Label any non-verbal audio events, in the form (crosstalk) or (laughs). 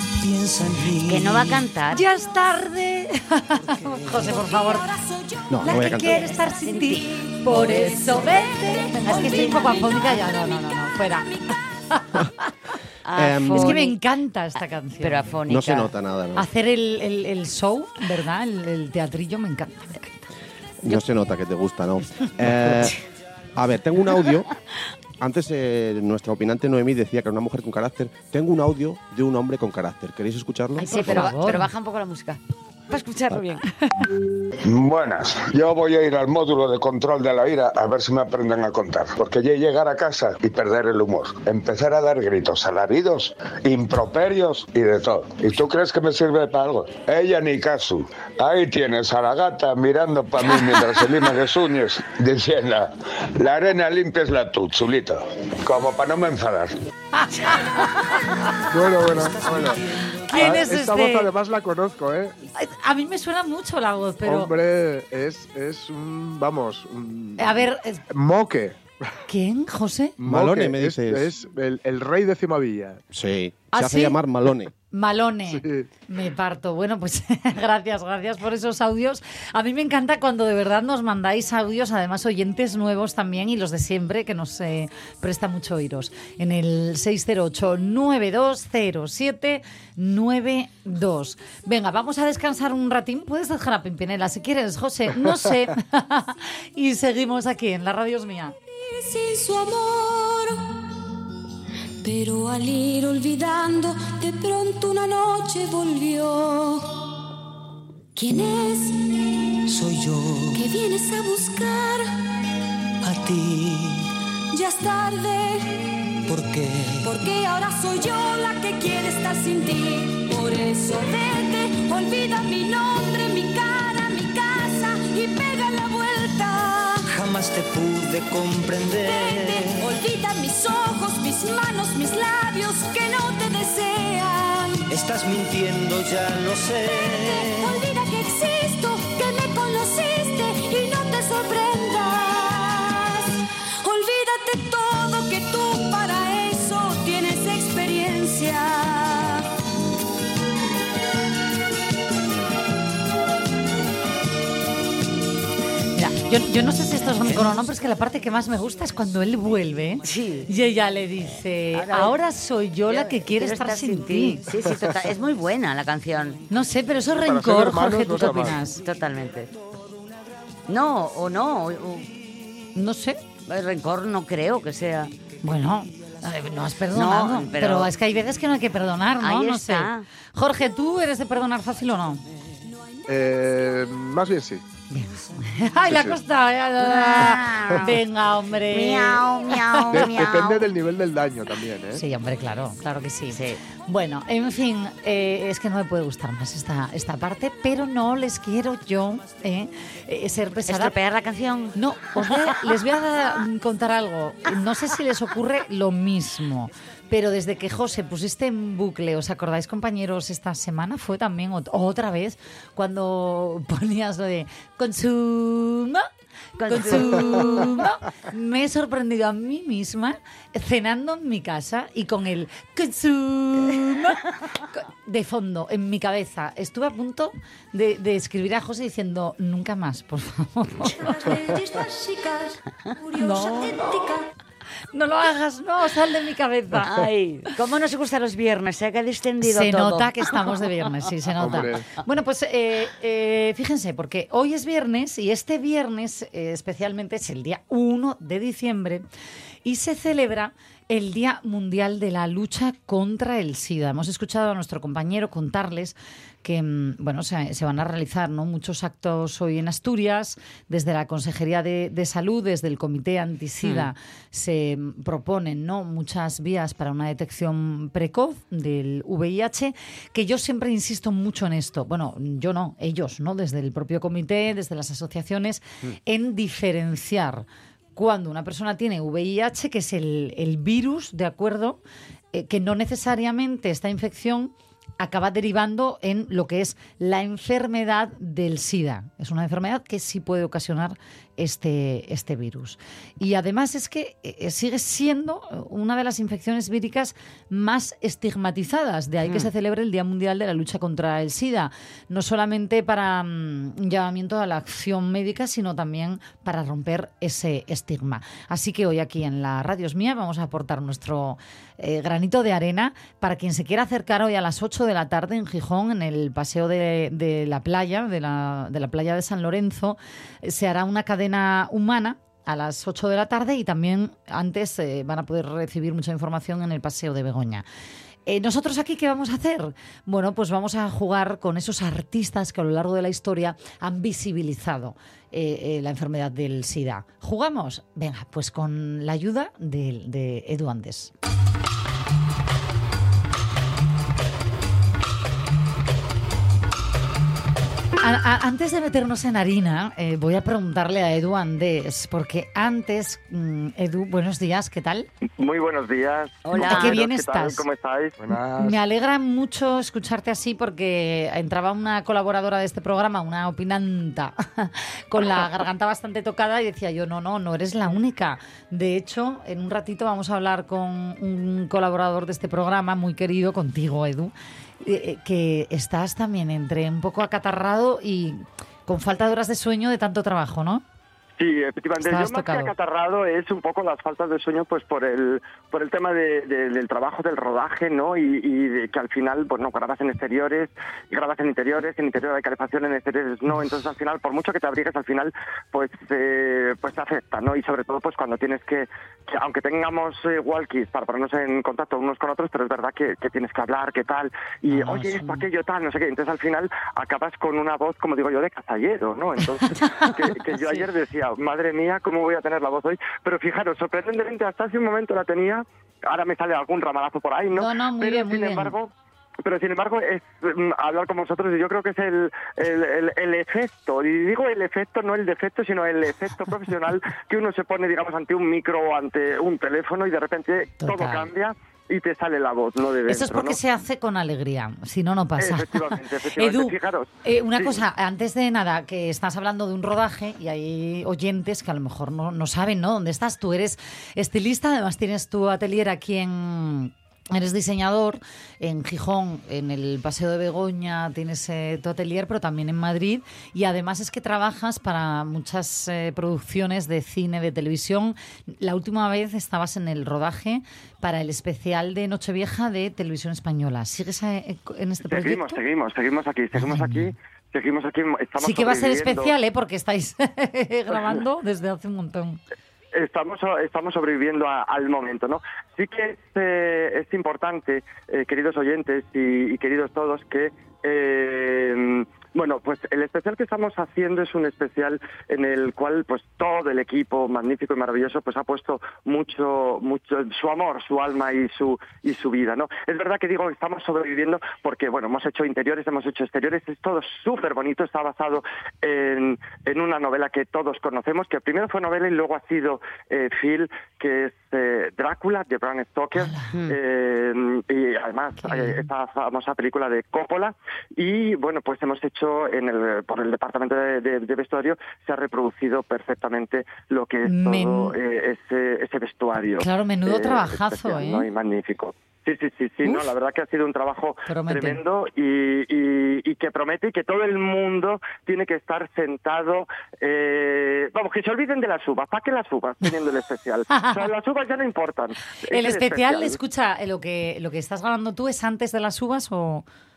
piensa en mí. Que no va a cantar. Ya es tarde. José, por favor. No, La no voy a que cantar. quiere estar sin ti. Por eso vete. Es que estoy un poco afónica ya. No, no, no, no. Fuera. (laughs) Em, Es que me encanta esta canción. Pero afónica. No se nota nada, ¿no? Hacer el, el- el show, ¿verdad? El, el teatrillo me encanta. me encanta. No se nota que te gusta, ¿no? (laughs) Eh, a ver, tengo un audio. Antes eh, nuestra opinante Noemí decía que era una mujer con carácter. Tengo un audio de un hombre con carácter. ¿Queréis escucharlo? Ay, sí, pero baja un poco la música. Para escucharlo bien. (laughs) Buenas, yo voy a ir al módulo de control de la ira a ver si me aprenden a contar, porque ya llegar a casa y perder el humor, empezar a dar gritos alaridos, improperios y de todo. ¿Y tú crees que me sirve para algo? Ella ni caso. Ahí tienes a la gata mirando para mí mientras se lima las (laughs) uñas, diciendo, la arena limpia es la tu, chulito, como para no me enfadar. Bueno, bueno, bueno. ¿Quién Ah, es Esta este? voz además la conozco, ¿eh? A mí me suena mucho la voz, pero. Hombre, es, es un, vamos, un A ver, es- moque. ¿Quién, José? (laughs) Malone, me es- dices. Es, el, el rey de Cimavilla. Sí. ¿Ah, se hace sí? llamar Malone. (laughs) Malone. Sí. Me parto. Bueno, pues (laughs) gracias, gracias por esos audios. A mí me encanta cuando de verdad nos mandáis audios, además oyentes nuevos también y los de siempre, que nos eh, presta mucho oíros. En el 608-9207-92. Venga, vamos a descansar un ratín. Puedes dejar a Pimpinela si quieres, José. No sé. y seguimos aquí en la radio es mía. Sin su amor. Pero al ir olvidando, de pronto una noche volvió. ¿Quién es Soy yo, que vienes a buscar? a ti, Ya es tarde, ¿por qué? porque ahora soy yo la que quiere estar sin ti. Por eso vete, olvida mi nombre, mi cara, Jamás te pude comprender. Vete, olvida mis ojos, mis manos, mis labios que no te desean. Estás mintiendo, ya lo sé. Olvida yo, yo no sé si esto es un cono, no, pero es que la parte que más me gusta es cuando él vuelve Sí. y ella le dice, ahora, Ahora- soy yo la que quiere Quiero estar, sin ti. Sí, sí, total. Es muy buena la canción. No sé, pero eso es rencor, hermanos Jorge, no ¿tú qué se aman. opinas? Totalmente. No, o no. o- o- No sé. el rencor no creo que sea. Bueno, no has perdonado, No, pero... pero- es que hay veces que no hay que perdonar, ¿no? Ahí no está. sé. Jorge, ¿tú eres de perdonar fácil o no? Eh, más bien sí. Ay, la sí. costa. Ah. Venga, hombre. Miau, miau, De- miau. depende del nivel del daño también, ¿eh? Sí, hombre, claro, claro que sí. Sí. Bueno, en fin, eh, es que no me puede gustar más esta, esta parte, pero no les quiero yo eh, eh, ser pesada. ¿Estropear la canción? No, os voy a- les voy a contar algo. No sé si les ocurre lo mismo, pero desde que José pusiste en bucle, ¿os acordáis, compañeros, esta semana? Fue también ot- otra vez cuando (laughs) ponías lo de consumo. Consumo. Me he sorprendido a mí misma cenando en mi casa y con el consumo (laughs) de fondo en mi cabeza. Estuve a punto de, de escribir a José diciendo nunca más, por favor. Las (laughs) No, no. No lo hagas, no, sal de mi cabeza. (laughs) Ay, ¿cómo nos gusta los viernes? Se ha descendido Se todo. nota que estamos de viernes, sí, se (laughs) nota. Hombre. Bueno, pues eh, eh, fíjense, porque hoy es viernes y este viernes eh, especialmente es el día 1 de diciembre y se celebra el Día Mundial de la Lucha contra el SIDA. Hemos escuchado a nuestro compañero contarles que mm, bueno, se, se van a realizar ¿no? muchos actos hoy en Asturias, desde la Consejería de, de Salud, desde el Comité Antisida, se mm, proponen ¿no? muchas vías para una detección precoz del VIH, que yo siempre insisto mucho en esto. Bueno, yo no, ellos, ¿no? desde el propio comité, desde las asociaciones, en diferenciar cuando una persona tiene VIH, que es el, el virus, ¿de acuerdo? Eh, que no necesariamente esta infección acaba derivando en lo que es la enfermedad del SIDA. Es una enfermedad que sí puede ocasionar este, este virus. Y además es que eh, sigue siendo una de las infecciones víricas más estigmatizadas, de ahí que Mm. se celebre el Día Mundial de la Lucha contra el SIDA, no solamente para mm, un llamamiento a la acción médica, sino también para romper ese estigma. Así que hoy aquí en la Radios Mía vamos a aportar nuestro eh, granito de arena para quien se quiera acercar hoy a las 8 de la tarde en Gijón, en el paseo de, de la playa, de la, de la playa de San Lorenzo, eh, se hará una cadena humana a las 8 de la tarde y también antes eh, van a poder recibir mucha información en el paseo de Begoña. Eh, ¿Nosotros aquí qué vamos a hacer? Bueno, pues vamos a jugar con esos artistas que a lo largo de la historia han visibilizado eh, eh, la enfermedad del SIDA. ¿Jugamos? Venga, pues con la ayuda de, de Edu Andes. A- a- antes de meternos en harina, eh, voy a preguntarle a Edu Andés, porque antes, mm, Edu, buenos días, ¿qué tal? Muy buenos días. Hola. Qué bien ¿Qué tal? estás. ¿Cómo estáis? Buenas. Me alegra mucho escucharte así porque entraba una colaboradora de este programa, una opinanta, (laughs) con la garganta bastante tocada y decía yo, no, no, no eres la única. De hecho, en un ratito vamos a hablar con un colaborador de este programa, muy querido, contigo, Edu, eh, eh, que estás también entre un poco acatarrado y con falta de horas de sueño de tanto trabajo, ¿no? Sí, efectivamente. Yo más tocado. que acatarrado es un poco las faltas de sueño pues por el por el tema de- de- del trabajo, del rodaje, ¿no? Y, y de que al final, pues no, grabas en exteriores, grabas en interiores, en interior hay calefacción, en exteriores no. Entonces al final, por mucho que te abrigues, al final, pues eh, pues te afecta, ¿no? Y sobre todo, pues cuando tienes que, que aunque tengamos eh, walkies para ponernos en contacto unos con otros, pero es verdad que, que tienes que hablar, qué tal, y Ah, oye, sí. esto, aquello, tal, no sé qué. Entonces al final acabas con una voz, como digo yo, de cazallero, ¿no? Entonces, (laughs) que, que yo ayer decía, madre mía, ¿cómo voy a tener la voz hoy? Pero fijaros, sorprendentemente, hasta hace un momento la tenía, ahora me sale algún ramalazo por ahí, ¿no? No, no, muy Pero bien, muy sin bien. embargo, pero sin embargo es mm, hablar con vosotros y yo creo que es el, el, el- el efecto, y digo el efecto, no el defecto, sino el efecto profesional que uno se pone, digamos, ante un micro o ante un teléfono y de repente todo cambia y te sale la voz, ¿no? De dentro, Eso es porque ¿no? se hace con alegría, si no, no pasa. Efectivamente, (laughs) efectivamente. Edu, Fijaros. eh, una Sí. cosa, antes de nada, que estás hablando de un rodaje y hay oyentes que a lo mejor no, no saben ¿no? dónde estás. Tú eres estilista, además tienes tu atelier aquí en... Eres diseñador en Gijón, en el Paseo de Begoña, tienes eh, tu atelier, pero también en Madrid. Y además es que trabajas para muchas eh, producciones de cine, de televisión. La última vez estabas en el rodaje para el especial de Nochevieja de Televisión Española. ¿Sigues eh, en este proyecto? Seguimos, seguimos, seguimos aquí, seguimos aquí, seguimos aquí. Estamos Sí que va a ser especial, ¿eh? Porque estáis (laughs) grabando desde hace un montón. Estamos, estamos sobreviviendo a- al momento, ¿no? Sí que es, eh, es importante, eh, queridos oyentes y, y queridos todos, que eh, bueno, pues el especial que estamos haciendo es un especial en el cual pues todo el equipo magnífico y maravilloso pues ha puesto mucho mucho su amor, su alma y su y su vida, ¿no? Es verdad que digo que estamos sobreviviendo porque bueno, hemos hecho interiores, hemos hecho exteriores, es todo súper bonito, está basado en, en una novela que todos conocemos, que primero fue novela y luego ha sido eh, Phil, que es eh, Drácula de Bram Stoker, eh, y además eh, esta famosa película de Coppola y bueno, pues hemos hecho en el, por el departamento de, de- de vestuario se ha reproducido perfectamente lo que es Men- todo eh, ese, ese vestuario. Claro, menudo eh, trabajazo, especial. ¿no? Y magnífico. Sí, sí, sí, sí, no, la verdad que ha sido un trabajo Promete. tremendo y, y- y que promete y que todo el mundo tiene que estar sentado, eh, vamos, que se olviden de las uvas, ¿para qué las uvas teniendo el especial? O sea, las uvas ya no importan. El especial, escucha, eh, lo que, lo que estás grabando tú es antes de las uvas o,